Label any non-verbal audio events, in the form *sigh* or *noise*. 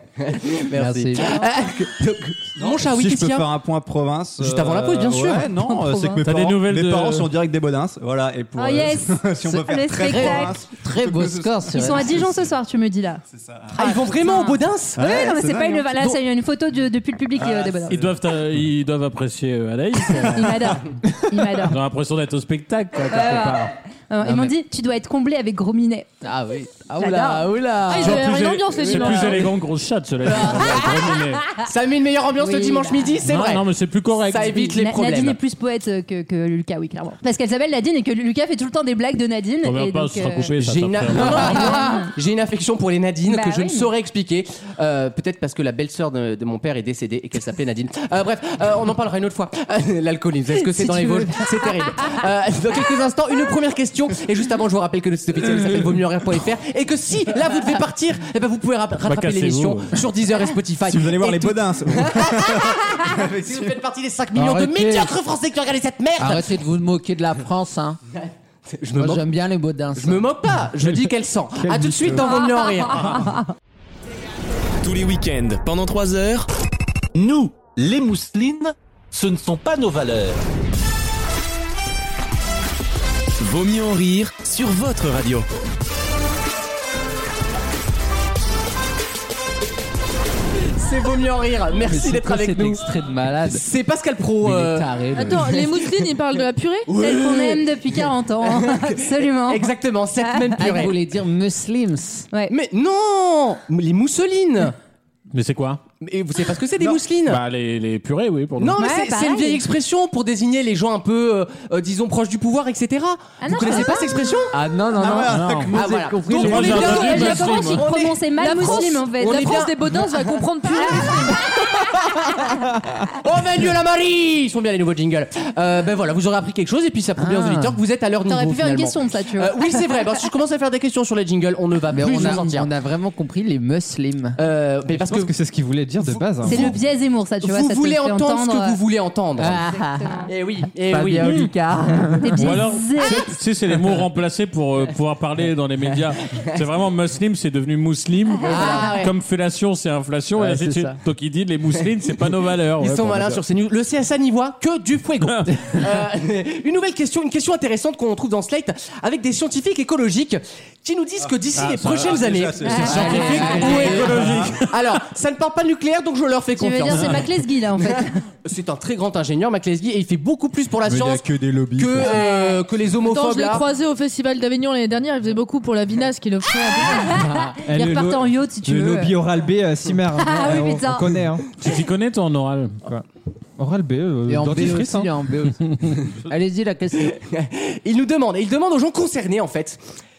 merci. Euh, donc, mon chat, oui, si je qu'est-ce peux qu'il y a faire un point province. Juste avant la pause, bien sûr. Ouais, non, euh, c'est que mes, T'as des parents, nouvelles mes de- parents sont direct des Bodins. Voilà, et pour. Oh euh, *laughs* yes *laughs* si on peut Le faire très hein. spectacle. province. Très beau score. Ils sont à Dijon ce soir, tu me dis là. C'est ça. Ah, ils vont vraiment au Baudins Oui, non, mais c'est pas dingue, une. hein. Là, c'est une photo de- depuis le Ah, public euh, des bonheurs. Ils doivent, euh, ils doivent apprécier euh, Anaïs. Ils m'adorent. Ils m'adorent. *laughs* J'ai l'impression d'être au spectacle. quoi, quelque Ouais, part. Alors, Ils m'ont dit, tu dois être comblé avec gros minet. Ah oui. Ah J'adore. oula, oula. Ah, il C'est doit y avoir une ambiance les c'est gens. plus élégant que grosse chatte, cela dit. Vraiment, mais- Ça met une meilleure ambiance le Oui, dimanche bah. midi, c'est non, vrai. Non, mais c'est plus correct. Ça Ah, évite les Na- Nadine est problèmes. plus poète euh, que, que Lucas, oui, clairement. Parce qu'elle s'appelle Nadine et que Lucas fait tout le temps des blagues de Nadine. On et pas, donc, ce sera euh, coupé. ça, J'ai une... t'as fait. Non, non, moi, j'ai une affection pour les Nadines Bah que je oui, ne mais- saurais expliquer. Euh, Peut-être parce que la belle-sœur de, de mon père est décédée et qu'elle s'appelait Nadine. Euh, bref, euh, on en parlera une autre fois. *laughs* Euh, L'alcoolisme, est-ce que c'est Si dans tu les veux. Vosges C'est terrible. Euh, dans quelques instants, une première question. Et juste avant, je vous rappelle que notre site officiel s'appelle vaut mieux en rire.fr et que si là vous devez partir, eh ben, vous pouvez ra- rattraper cassez-vous. l'émission sur Deezer et Spotify. Si vous allez voir Et les tout- Bodins. Si vous faites partie des 5 millions de Arrêtez. médiocres Français qui regardent cette merde, Arrêtez de vous moquer de la France, hein. je me Moi, moque. j'aime bien les Baudins. Je me moque pas, je dis qu'elle sent. A tout de suite dans Vaut mieux en rire. Tous les week-ends, pendant 3 heures, Nous, les mousselines, ce ne sont pas nos valeurs. Vaut mieux en rire sur votre radio. C'est Vaut mieux en rire. Merci d'être avec nous. extrait de malade. C'est Pascal Pro. Il est euh, taré, le- Attends, les mousselines, ils parlent de la purée Celle qu'on aime depuis *laughs* 40 ans. Absolument. Exactement, cette même Ah, vous purée. voulez dire muslims Ouais. Mais non Les mousselines Mais c'est quoi Mais vous savez pas ce que c'est des mousselines Bah, les, les purées, oui, pour nous. Non, mais Ouais, c'est- c'est pareil. une vieille expression pour désigner les gens un peu, euh, euh, disons, proches du pouvoir, etc. vous non, connaissez je- pas cette expression Ah non, non, non. Ah voilà. Donc les- on est Moi, j'ai bien- entendu on est- Muslim, comment moi. ils prononçaient mal muslim en fait. on La est France bien- des Baudins va comprendre purée. Oh Manuel la Marie Ils sont bien les nouveaux jingles. Euh, ben voilà, vous aurez appris quelque chose et puis ça prouve bien aux auditeurs que vous êtes à leur niveau. Ah. T'aurais pu faire une finalement. question de ça, tu vois. Euh, oui, c'est vrai. Parce que si je commence à faire des questions sur les jingles, on ne va Mais plus on nous a, en sortir. on a vraiment compris les muslims. Euh, mais parce Je pense que, que, c'est ce qu'il voulait dire de base. hein. C'est le biais Zemmour, ça, tu vois. vous ça te voulez fait entendre, ce que entendre, euh, Ah. vous voulez entendre. Exactement. Et oui, et Pas Eh oui. Mmh. bien, Lucas. T'es Ou alors, biaisé. tu sais, c'est les mots remplacés pour euh, pouvoir parler dans les médias. C'est vraiment muslim, c'est devenu mousseline. Ah, ouais. Comme fellation, c'est inflation, et Ouais, ainsi de c'est suite. ça. Donc ils disent les mousselines, c'est pas nos valeurs. Ils Ouais, sont bon, malins d'accord. sur ces news. Le CSA n'y voit que *laughs* du fuego. Euh, une nouvelle question, une question intéressante qu'on trouve dans Slate avec des scientifiques écologiques qui nous Ah. disent que d'ici les prochaines déjà, années. c'est- Ah, c'est Scientifique ou écologique Alors, ça ne parle pas de nucléaire, donc je leur fais Tu veux dire, confiance. c'est Mac Lesguy, là, en fait. C'est un très grand ingénieur, McLesby, et il fait beaucoup plus pour la Mais il n'y a science que des lobbies. que, euh, que les Attends, homophobes. je l'ai là. croisé au festival d'Avignon l'année dernière, il faisait beaucoup pour la vinasse qui le ferait. Eh, Ils le repartent lo- Ah, en yacht, si tu le veux. lobby oral B euh, Simard, hein. Ah oui, Euh, on- putain. on connaît. hein. Tu t'y connais, toi, en oral Ah. Oral B, euh, Et en B dentifrice. aussi, hein. et en B aussi. Allez-y, la question. *laughs* Il nous demande, et il demande aux gens concernés en fait.